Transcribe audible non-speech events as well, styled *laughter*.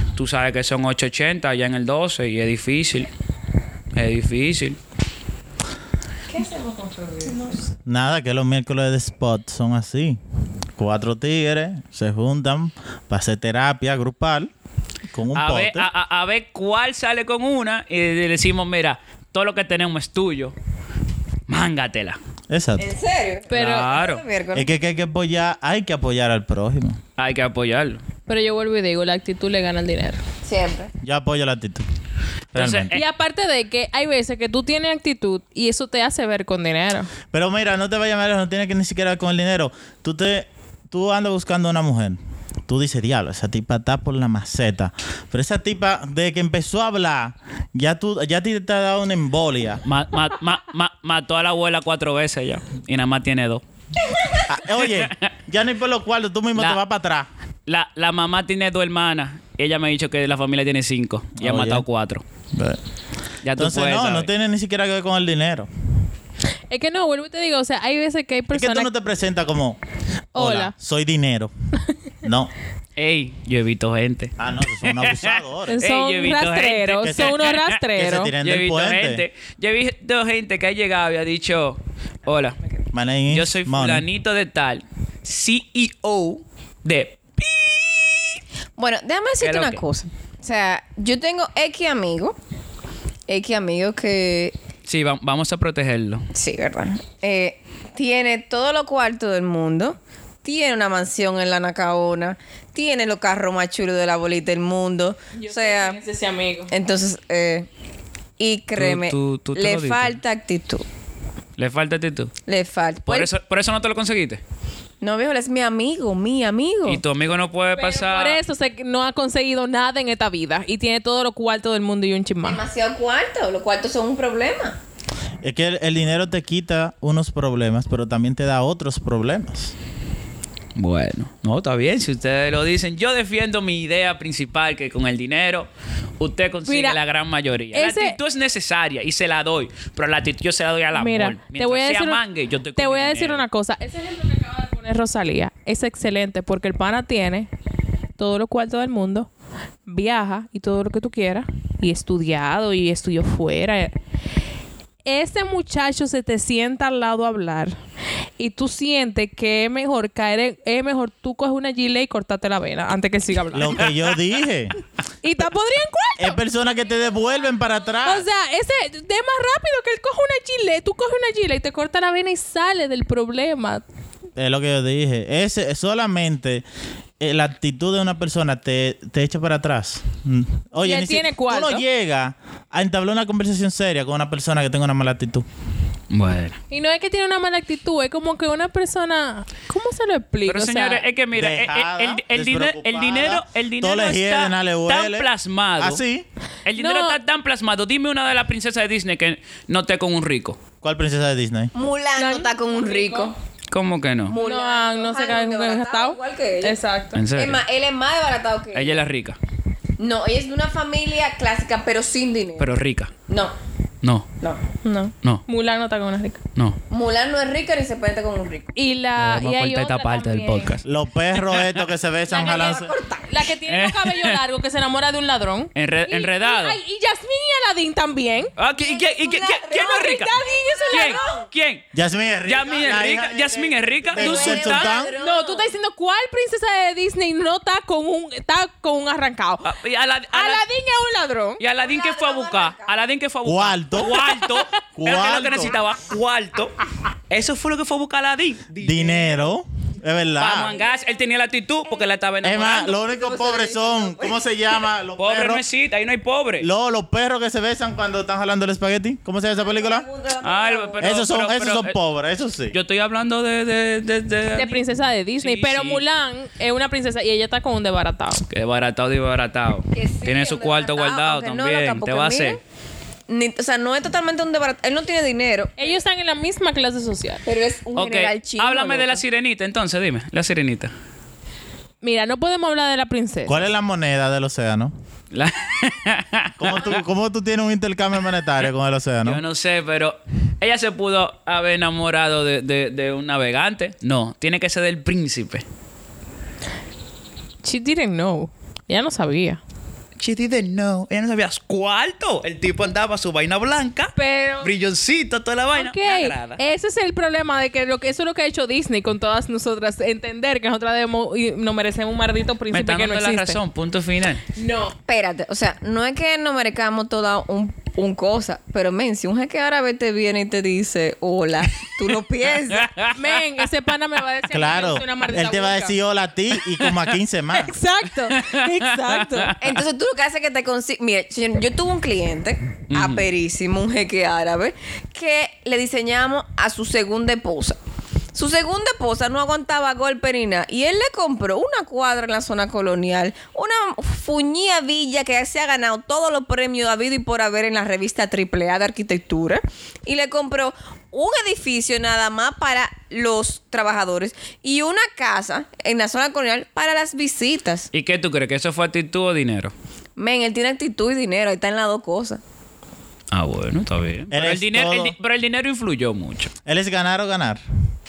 tú sabes que son 8.80 allá en el 12, y es difícil, es difícil. Nada, que los miércoles de spot son así. Cuatro tigres se juntan para hacer terapia grupal con un A ver, pote. a, a- a ver cuál sale con una, y le decimos, mira, todo lo que tenemos es tuyo, mángatela. Exacto. ¿En serio? Pero, claro, Este miércoles. Es que, que hay que apoyar, hay que apoyar al prójimo. hay que apoyarlo. pero yo vuelvo y digo, la actitud le gana el dinero. Eh. Siempre. Yo apoyo la actitud. Entonces, Realmente. Y aparte de que hay veces que tú tienes actitud y eso te hace ver con dinero. Pero mira, no te vayas a llamar, no tiene que ni siquiera ver con el dinero. Tú te tú andas buscando una mujer. Tú dices, diablo, esa tipa está por la maceta. Pero esa tipa, desde que empezó a hablar, ya tú, ya a ti te ha dado una embolia. Ma- ma- ma- ma- mató a la abuela cuatro veces ya. Y nada más tiene dos. *laughs* Ah, oye, ya ni por los cuartos, tú mismo La- te vas para atrás. La, la mamá tiene dos hermanas. Ella me ha dicho que la familia tiene cinco. Y ha Oye. matado cuatro. Ya tú Entonces, puedes, no, ¿sabes? no tiene ni siquiera que ver con el dinero. Es que no, vuelvo y te digo, o sea, hay veces que hay Es que personas... tú no te presentas como, hola, Hola. soy dinero. No. Ey, yo he visto gente. Ah, no, son abusadores. Ey, yo he Son visto gente *laughs* rastreros, que se- son unos que se rastreros. tiran Yo he del visto puente. gente. Yo he visto gente que ha llegado y ha dicho: Hola, My name is yo soy money. fulanito de tal, CEO de. Bueno, déjame decirte lo una que? cosa. O sea, yo tengo X amigos. X amigos que. Sí, va- vamos a protegerlo. Sí, ¿verdad? Eh, tiene todo lo cuarto del mundo. Tiene una mansión en la Nacaona. Tiene los carros más chulos de la bolita del mundo. o sea. ese amigo. Entonces, eh, y créeme, tú- tú te le lo dices. falta actitud. Le falta actitud. Le falta. Por, Pues, eso, por eso no te lo conseguiste. No, viejo, él es mi amigo, mi amigo. Y tu amigo no puede pasar. Por eso sé que no ha conseguido nada en esta vida y tiene todo lo cuarto del mundo y un chismán. Demasiado cuarto, los cuartos son un problema. Es que el, el dinero te quita unos problemas, pero también te da otros problemas. Bueno, no, está bien. Si ustedes lo dicen, yo defiendo mi idea principal que con el dinero usted consigue Mira, la gran mayoría. ese- La actitud es necesaria y se la doy, pero la actitud yo se la doy al amor. Mira, te Mientras voy a sea decir, un- mangue, yo estoy te con voy mi a decir dinero. una cosa. Ese ejemplo que acaba de poner Rosalía es excelente porque el pana tiene todos los cuartos del mundo, viaja y todo lo que tú quieras, y estudiado y estudió fuera. Ese muchacho se te sienta al lado a hablar y tú sientes que es mejor caer, en- es mejor tú coges una gilet y cortarte la vena antes que él siga hablando. Lo que yo *laughs* dije. Y te podría en Es cuarto. personas que te devuelven para atrás. O sea, ese es más rápido que él coge una gilet, tú coges una gilet y te corta la vena y sale del problema. es lo que yo dije. Ese, solamente eh, la actitud de una persona te, te echa para atrás. Mm. Y él ni si- tiene tú no cuarto. llega a entablar una conversación seria con una persona que tenga una mala actitud. Bueno. Y no es que tiene una mala actitud, es como que una persona. ¿Cómo se lo explico? Pero O sea, señores, es que mira, eh, eh, Dejada, el, el diner- el despreocupada, dinero, el dinero todo le está hiede, nada le tan huele. plasmado. Así. El dinero No. está tan plasmado. Dime una de las princesas de Disney que no esté con un rico. ¿Cuál princesa de Disney? Mulan no está con un rico. ¿Cómo que no? no, ah, no se cae nunca en gastado. Igual que ella. Exacto. En Es serio. más, él es más desbaratado que Ella es la rica, No, ella es de una familia clásica, pero sin dinero. pero rica. No, No, no. No. no, Mulan no está con una rica. no. Mulan no es rica ni se puede con un rico. Y la. Vamos Ah, Y a hay cortar esta otra parte del también. podcast. Los perros estos que se besan La que, jalándose. lleva- la que tiene los cabellos largos, que se enamora de un ladrón. Eh. *laughs* Enre- Y- enredado. Y, ay, y Yasmín y Aladdin también. Ah, ¿qui- y quién- y quién- quién- quién no es rica? Aladdin ¿Quién? es un ladrón. ¿Quién? Yasmín es rica. Yasmín es la rica, hija de- Yasmín es rica, de- tú del sultán. No, tú estás diciendo cuál princesa de Disney no está con un está con un arrancado. Ah, y Ala- Ala- Aladdin es un ladrón. y Aladín que fue a buscar. Aladín que fue a buscar. Cuarto. Cuarto. Era que lo que Cuarto. necesitaba. Cuarto. Eso fue lo que fue a buscar Aladín. Dinero. Es Para verdad. mangas. Él tenía la actitud porque la estaba Ah. Es más, enamorando. los únicos pobres son. ¿Cómo se llama? Los Pobre no perros. existe, ahí no hay pobre. Lo- los perros que se besan cuando están jalando el espagueti. ¿Cómo se llama esa película? Ah, el- pero- esos son, pero- esos pero, son eh, pobres, eso sí. Yo estoy hablando de. de, de, de- De princesa de Disney. Sí, pero sí. Mulan es una princesa y ella está con un desbaratado. Que desbaratado, desbaratado. Que sí, tiene su un cuarto desbaratado, guardado aunque no, también. loca, Te porque va a mira, hacer. ni- o sea, no es totalmente un debate. Él no tiene dinero, Ellos están en la misma clase social. pero es un Ok, general chino. háblame de loca. la sirenita entonces, dime. La sirenita. Mira, no podemos hablar de la princesa. ¿Cuál es la moneda del océano? La- *laughs* ¿Cómo tú, cómo tú tienes un intercambio monetario con el océano? Yo no sé, pero ella se pudo haber enamorado de, de- de un navegante. No, tiene que ser del príncipe. She didn't know. Ella no sabía. She didn't know. Ella no sabía cuarto. El tipo andaba su vaina blanca, Pero- brilloncito, toda la vaina. Ok, Me agrada. ese es el problema de que, lo que eso es lo que ha hecho Disney con todas nosotras. Entender que nosotras debemos y nos merecemos un maldito Me príncipe están que no dando existe. la razón, punto final. *laughs* No. Espérate, o sea, no es que no merezcamos toda un, un cosa, pero men, si un jeque árabe te viene y te dice hola, *laughs* tú lo piensas. Men, ese pana me va a decir. Claro. "Soy una maldita Él te va a hueca". "Oh, decir hola a ti y como *laughs* a 15 más. *laughs* Exacto, exacto. Entonces tú lo que haces es que te consigues. Mira, señor, yo tuve un cliente, aperísimo, un jeque árabe, que le diseñamos a su segunda esposa. Su segunda esposa no aguantaba golpe ni nada. Y él le compró una cuadra en la zona colonial, una fuñía villa que se ha ganado todos los premios habido y por haber en la revista AAA de arquitectura. Y le compró un edificio nada más para los trabajadores y una casa en la zona colonial para las visitas. ¿Y qué tú crees? ¿Que eso fue actitud o dinero? Men, él tiene actitud y dinero, ahí están las dos cosas. Ah, bueno, está bien. Pero el, Eres dinero, el di- todo. pero el dinero influyó mucho. Él es ganar o ganar.